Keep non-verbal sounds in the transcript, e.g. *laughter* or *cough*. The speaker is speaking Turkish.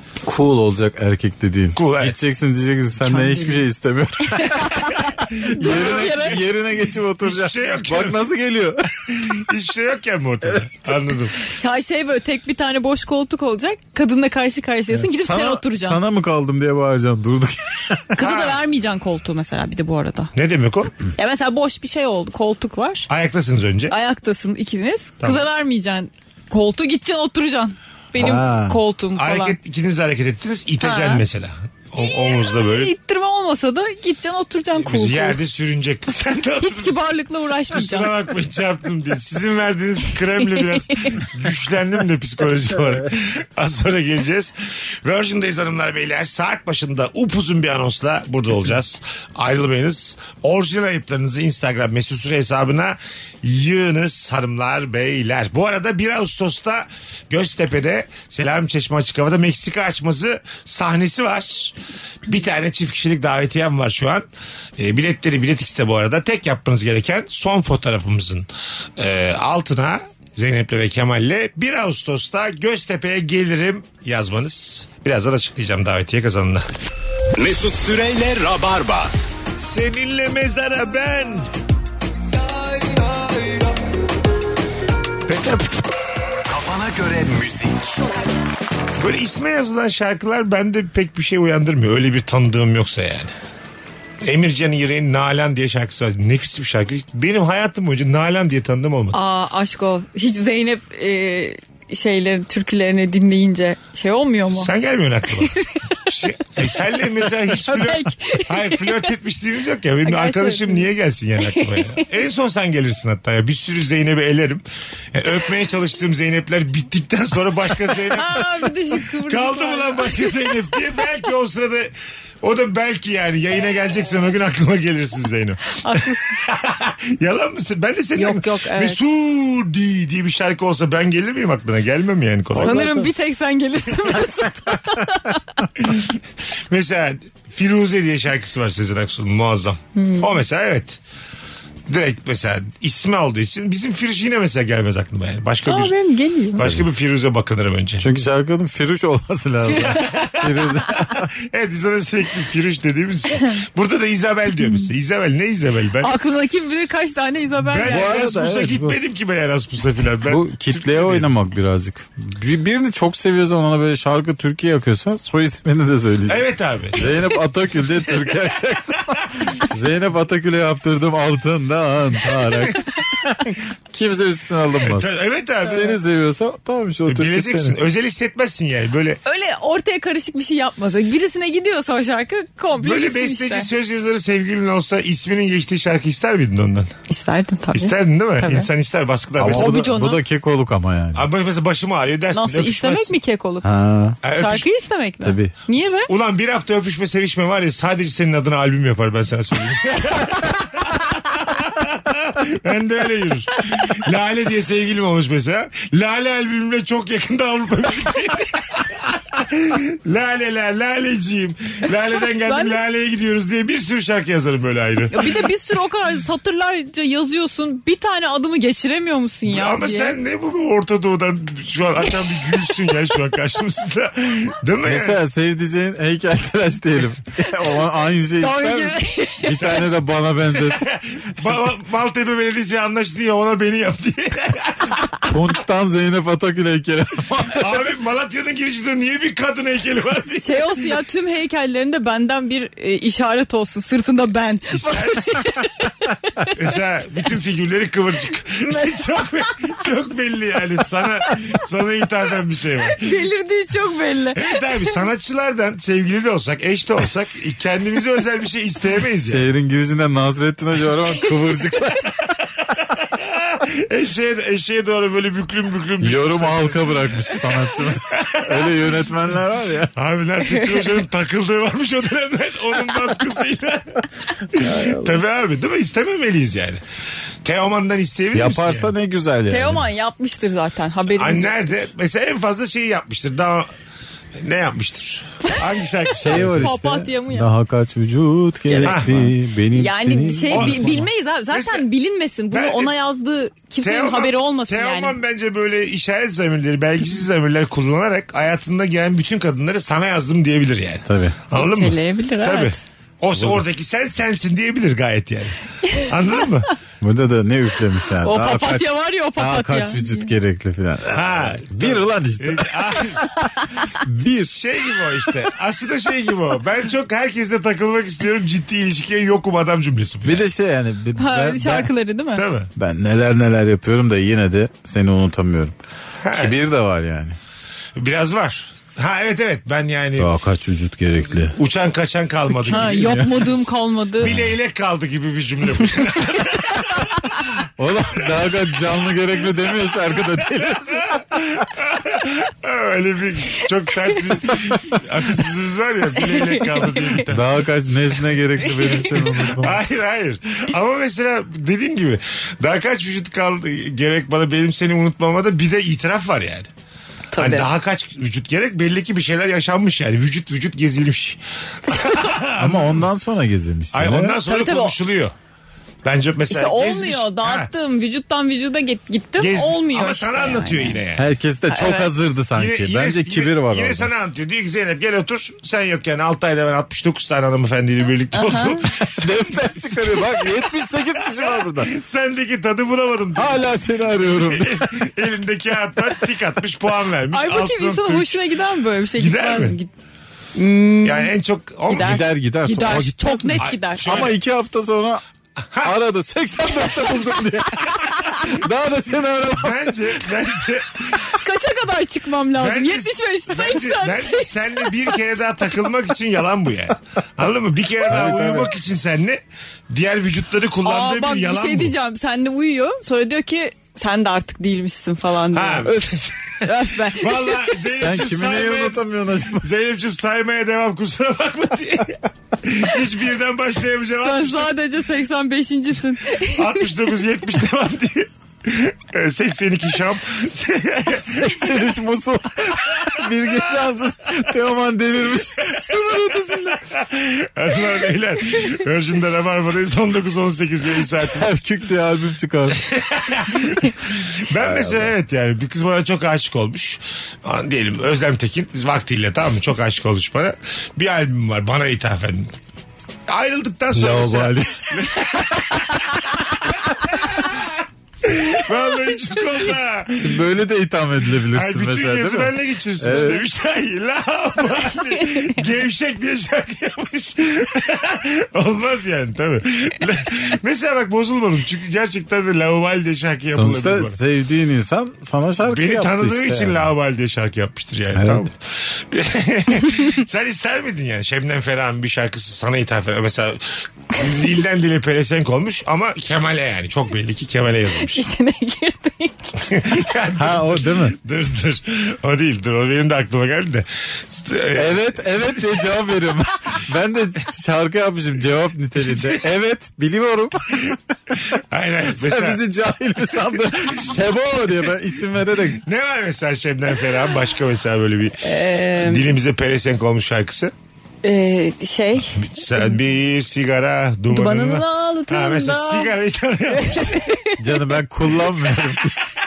Cool olacak erkek dediğin. Cool, evet. Gideceksin diyeceksin senden hiçbir şey istemiyorum. *laughs* yerine, yerine geçip oturacaksın. Hiçbir şey yok Bak canım. nasıl geliyor. Hiçbir şey yok ya bu ortada. Anladım. Ya şey böyle tek bir tane boş koltuk olacak. Kadınla karşı karşıyasın gidip sen oturacaksın. Sana mı kaldım diye bağıracaksın durduk. Kıza da vermeyeceksin koltuğu mesela bir de bu arada. Ne demek o? Ya mesela boş bir şey oldu koltuk var. Ayaktasınız önce. Ayaktasın ikiniz. Tamam. Kıza vermeyeceksin koltuğu gideceksin oturacaksın. Benim Ha. koltuğum falan. Hareket, ikiniz de hareket ettiniz. İteceksin Ha. mesela. O, omuzda böyle. İttirme olmasa da gideceksin oturacaksın cool Biz cool. yerde sürünecek. *laughs* Sen de Hiç kibarlıkla Kusura uğraşmayacaksın. bakmayın çarptım diye. Sizin verdiğiniz kremle biraz güçlendim de psikolojik olarak. Az sonra geleceğiz. Virgin'dayız hanımlar beyler. Saat başında upuzun bir anonsla burada olacağız. Ayrılmayınız. Orijinal ayıplarınızı Instagram mesut süre hesabına yığınız hanımlar beyler. Bu arada 1 Ağustos'ta Göztepe'de Selami Çeşme Açık Hava'da Meksika açması sahnesi var. Bir tane çift kişilik davetiyem var şu an. E, biletleri Bilet X'te bu arada. Tek yapmanız gereken son fotoğrafımızın e, altına Zeynep'le ve Kemal'le 1 Ağustos'ta Göztepe'ye gelirim yazmanız. Birazdan açıklayacağım davetiye kazanını. Mesut Süreyle Rabarba. Seninle mezara ben. Mesela Kafana göre müzik. böyle isme yazılan şarkılar bende pek bir şey uyandırmıyor. Öyle bir tanıdığım yoksa yani. Emircan İğrek'in Nalan diye şarkısı var. Nefis bir şarkı. Hiç- Benim hayatım boyunca Nalan diye tanıdığım olmadı. Aa aşk o. Hiç Zeynep e, şeylerin türkülerini dinleyince şey olmuyor mu? Sen gelmiyorsun aklıma. şey, e, senle mesela hiç flört, Belki. hayır, flört etmişliğimiz yok ya. Benim Ha, arkadaşım gerçekten. niye gelsin yani aklıma ya? En son sen gelirsin hatta ya. Bir sürü Zeynep'i elerim. E, öpmeye çalıştığım Zeynep'ler bittikten sonra başka Zeynep Aa bir de şu kıvırcık Kaldı var. mı lan başka Zeynep *laughs* diye. Belki o sırada o da belki yani yayına geleceksen o gün aklıma gelirsin Zeynep. Haklısın. *laughs* Yalan mısın? Ben de senin Yok, yok, evet. Mesudi diye bir şarkı olsa ben gelir miyim aklına? Gelmem yani kolay. Sanırım bir tek *laughs* sen gelirsin Mesut. Mesela Firuze diye şarkısı var Sezen Aksu'nun muazzam. Hmm. O mesela evet. Direkt mesela ismi olduğu için bizim Firuze yine mesela gelmez aklıma yani. Başka Aa bir benim geliyor. başka bir Firuze bakınırım önce. Çünkü şarkının Firuş olması lazım. *laughs* Firuze. *laughs* Evet biz ona sürekli Firuze dediğimiz için. Burada da İzabel diyor mesela. İzabel ne İzabel ben? Aklına kim bilir kaç tane Isabel Ben geldi. Bu arada Erasmus'a evet, bu- gitmedim ki ben Erasmus'a filan. Ben Bu kitleye Türkiye'deyim. oynamak birazcık. Bir, birini çok seviyorsan ona böyle şarkı Türkiye yakıyorsa soy ismini de söyleyeceksin. Evet abi. Zeynep Atakül diye *laughs* Türkiye yakacaksın. Zeynep Atakül'e yaptırdım altından tarak. Kimse üstüne alınmaz. Evet abi. Seni seviyorsa tamam işte o Türkiye Bileceksin. senin. Özel hissetmezsin yani. Böyle Öyle ortaya karışık bir şey yapmaz. Birisine gidiyorsa o şarkı komple böyle gitsin besteci işte. söz yazarı sevgilin olsa isminin geçtiği şarkı ister miydin ondan? İsterdim tabii. İsterdin değil mi? Tabii. İnsan ister baskılar. Ama Mesela, bu da, Abucona. bu da kekoluk ama yani. şey abi mesela başımı ağrıyor dersin. Nasıl öpüşmez. istemek mi kekoluk? Ha. Ha, öpüş- Şarkıyı istemek mi? Tabii. Niye be? Ulan bir hafta öpüşme sevişme var ya sadece senin adına albüm yapar ben sana söyleyeyim. *laughs* ben de öyle yürür. Lale diye sevgilim olmuş mesela. Lale albümüne çok yakında Avrupa müziği. *laughs* Laleler, laleciyim. Laleden geldim, Ben de- laleye gidiyoruz diye bir sürü şarkı yazarım böyle ayrı. Ya bir de bir sürü o kadar satırlarca yazıyorsun. Bir tane adımı geçiremiyor musun ya? Ama diye. sen ne bu Orta Doğu'dan şu an açan bir gülsün ya şu an karşımızda. Değil mi? Mesela sevdiceğin *laughs* heykeltıraş diyelim. o aynı şey Tabii ister ki. misin? Bir tane de bana benzet. Ba- Maltepe Belediyesi anlaştı ya ona beni yap diye. Konçtan Zeynep Atakül heykeli. Abi Malatya'nın girişinde niye bir kadın heykeli var diye. Şey olsun ya tüm heykellerinde benden bir e, işaret olsun. *laughs* Sırtında ben. Mesela bütün figürleri kıvırcık. çok, be- *laughs* çok belli yani sana sana ithafen bir şey var. Delirdiği çok belli. Evet abi sanatçılardan sevgili de olsak eş de olsak kendimize özel bir şey isteyemeyiz ya. *laughs* Şehrin girişinde Nazrettin Hoca var ama *laughs* kıvırcık saç. Eşeğe, eşeğe doğru böyle büklüm büklüm. büklüm. Yorum halka bırakmış sanatçımız. Öyle yönetmenler var ya. Abi Nasrettin Hoca'nın takıldığı varmış o dönemler. Onun baskısıyla. Tabii abi değil mi? İstememeliyiz yani. Teoman'dan isteyebilir misin? Yaparsa yani? ne güzel yani. Teoman yapmıştır zaten haberimiz Ay yok. nerede? Mesela en fazla şeyi yapmıştır. Daha ne yapmıştır? Hangi şarkı? Şey var işte. Papatya mı ya? Daha kaç vücut gerekti benim Yani senin- şey Aa, bi- bilmeyiz abi. Zaten Mesela- bilinmesin. Bunu Bence- ona yazdığı kimsenin haberi olmasın Teoman yani. bence böyle işaret zamirleri, belgisiz zamirler kullanarak hayatında gelen bütün kadınları sana yazdım diyebilir yani. Tabii. Anladın mı? Niteleyebilir, Tabii. evet. O oradaki sen sensin diyebilir gayet yani. Anladın *laughs* mı? Burada da ne üflemiş yani. O Daha kaç- papatya var ya o Daha papatya. kaç vücut gerekli filan. Ha. e, Bir lan işte. *laughs* Bir. şey gibi o işte. Aslında şey gibi o. Ben çok herkesle takılmak istiyorum. Ciddi ilişkiye yokum adam cümlesi. bu Bir yani. de şey yani. bi- Ha, ben- ben- şarkıları değil mi? Değil mi? Ben neler neler yapıyorum da yine de seni unutamıyorum. Kibir de var yani. Biraz var. Ha evet evet. Ben yani Daha kaç vücut gerekli. uçan kaçan kalmadı Ha, gibi. yapmadığım kalmadı. Bileyle kaldı gibi bir cümle bu. *laughs* Oğlum daha kaç canlı gerekli demiyor şarkıda değil. Öyle bir çok sert bir atasözümüz var ya bileyle kaldı diye bir tane. Daha kaç nesne gerekli benim seni unutmam. Hayır hayır. Ama mesela dediğim gibi daha kaç vücut kaldı gerek bana benim seni unutmamada bir de itiraf var yani. Tabii. Hani daha kaç vücut gerek belli ki bir şeyler yaşanmış yani. Vücut vücut gezilmiş. Ama ondan sonra gezilmiş. Ay sene. ondan sonra Tabii, tabii. konuşuluyor. Bence mesela İşte gezmiş. Ha, olmuyor. Dağıttım. Vücuttan vücuda git- gittim. gez- Olmuyor Ama işte sana yani. anlatıyor yine yani. Herkes de çok Evet. hazırdı sanki. Yine- yine- Bence yine- kibir var Yine orada. sana anlatıyor. Diyor ki Zeynep gel otur. Sen yokken 6 ayda ben 69 tane hanımefendiyle birlikte oldum. *laughs* Defter çıkarıyor. Bak 78 kişi var burada. Sendeki tadı bulamadım. *laughs* diyor. Hala seni arıyorum. Elindeki kağıttan tik atmış puan vermiş. Ay bakayım Altın insanın Türk. hoşuna gider mi böyle bir şey? Gider Gitmez mi? Git- Yani en çok... O- Gider. gider gider. Gider. O gitmez Çok mi? net Ay, şey- gider. şöyle- Ama iki hafta sonra aradı. 84'te buldum diye. Daha da seni aramam. Bence, *laughs* bence, Kaça kadar çıkmam lazım? bence, 75, 80, bence, bence 80. *laughs* senle bir kere daha takılmak için yalan bu yani. Anladın mı? Bir kere daha Evet, uyumak için senle diğer vücutları Aa kullandığı bak bir bir yalan şey bu. diyeceğim. Sen de uyuyor. Sonra diyor ki sen de artık değilmişsin falan diyor. Ha. *laughs* Öf. Öf be. Valla Sen Zeynep'ciğim kimi neyi saymaya, unutamıyorsun acaba? Zeynep'ciğim saymaya devam kusura bakma diye. Hiç birden başlayamayacağım. Sen *laughs* 60, *laughs* sadece 85.sin. 69, 70 devam diye. Ee, 82 şam. *laughs* 83 musul. bir gece ansız Teoman delirmiş. Sınır ötesinde. Hanımlar beyler. Virgin'de Rabarba'dayız 19-18 yayın saati. Erkük diye albüm çıkarmış. Ben mesela evet yani bir kız bana çok aşık olmuş. An- Diyelim Özlem Tekin vaktiyle tamam mı çok aşık olmuş bana. Bir albüm var bana ithafen. Ayrıldıktan sonra mesela- *laughs* Lavabali. Vallahi hiç kola. Şimdi böyle de itham edilebilirsin Ay, bütün mesela değil gezi mi? benle geçirsin Evet. işte. Bir şey lavabali. Gevşek diye şarkı yapmış. *laughs* Olmaz yani tabii. *laughs* mesela bak bozulmadım. Çünkü gerçekten de lavabali diye şarkı yapılabilir. Sonuçta bana. sevdiğin insan sana şarkı Beni yaptı tanıdığı işte için yani. Laval diye şarkı yapmıştır yani. Evet. Tamam. *laughs* mı? Sen ister miydin yani? Şebnem Ferah'ın bir şarkısı sana ithaf eder. Mesela dilden dile pelesenk olmuş ama Kemal'e yani. Çok belli ki Kemal'e *laughs* yazılmış. İçine girdik. Ha o değil mi? dur dur. O değil dur. O benim de aklıma geldi de. Evet evet diye cevap veriyorum. *laughs* ben de şarkı yapmışım *laughs* cevap niteliğinde. Evet biliyorum. *laughs* Aynen. Sen Mesela, bizi cahil mi sandın? Şebo diye ben isim vererek. ne var mesela Şebnem Ferah'ın başka mesela böyle bir dilimize pelesenk olmuş şarkısı? Ee, şey Sen bir sigara dumanını... dumanının Ha, mesela altında. sigarayı tanıyorum. Canım ben kullanmıyorum.